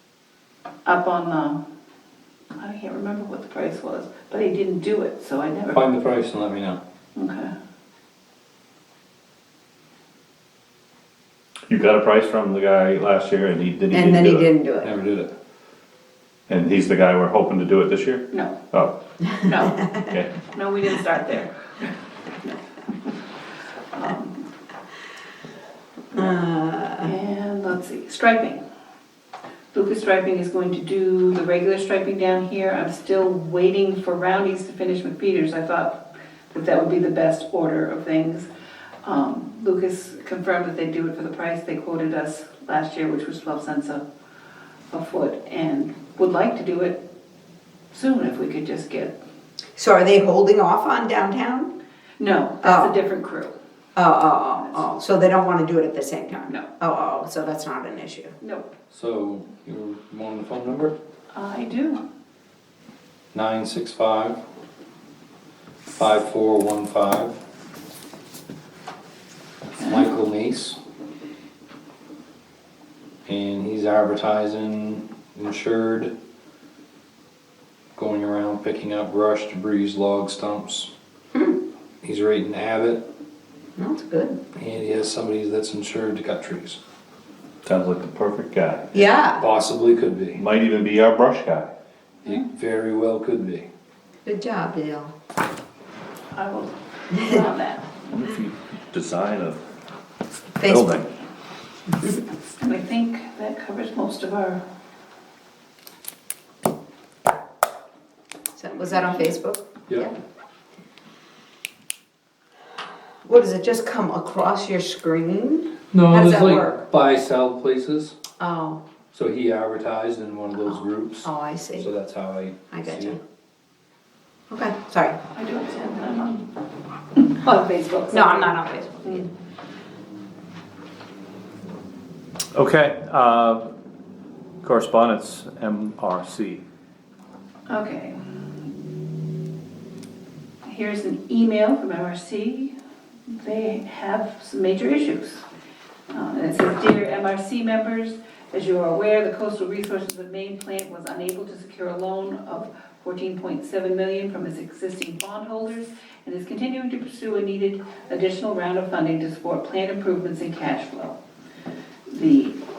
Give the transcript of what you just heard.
up on, um, I can't remember what the price was, but he didn't do it, so I never, Find the price and let me know. okay. You got a price from the guy last year and he didn't, he And then he didn't do it. didn't do Never it. did it. And he's the guy we're hoping to do it this year? No, Oh, no. okay. No, we didn't start there. Um, uh, And let's see, striping. Lucas Striping is going to do the regular striping down here. I'm still waiting for Roundy's to finish McPeters. I thought that that would be the best order of things. Um, Lucas confirmed that they'd do it for the price they quoted us last year, which was twelve cents a, a foot, and would like to do it soon if we could just get So are they holding off on downtown? no, that's Oh. a different crew. Oh, oh, oh, oh, so they don't wanna do it at the same time? No. Oh, oh, so that's not an issue. Nope. So you want the phone number? I do. Nine six five five four one five. Michael Nace. And he's advertising insured, going around picking up brush, debris, log stumps. He's rating Abbott, That's good. and he has somebody that's insured to cut trees. Sounds like the perfect guy. Yeah, Possibly could be. Might even be our brush guy. It very well could be. good job, Dale. I will put on that. Wonder if you design a Facebook. And I think that covers most of our, So Was that on Facebook? Yeah. What, does it just come across your screen? No, How does there's that like work? buy sell places. Oh, So he advertised in one of those groups. oh, I So see. that's how I. I got see you. it. Okay, sorry. I do understand that I'm on, on Facebook. No, I'm not on Facebook. Mm. Okay, uh, correspondence, MRC. Okay. Here's an email from MRC. They have some major issues. Uh, And it says, "Dear MRC members, as you are aware, the Coastal Resources of Maine plant was unable to secure a loan of 14.7 million from its existing bondholders and is continuing to pursue a needed additional round of funding to support plant improvements and cash flow. The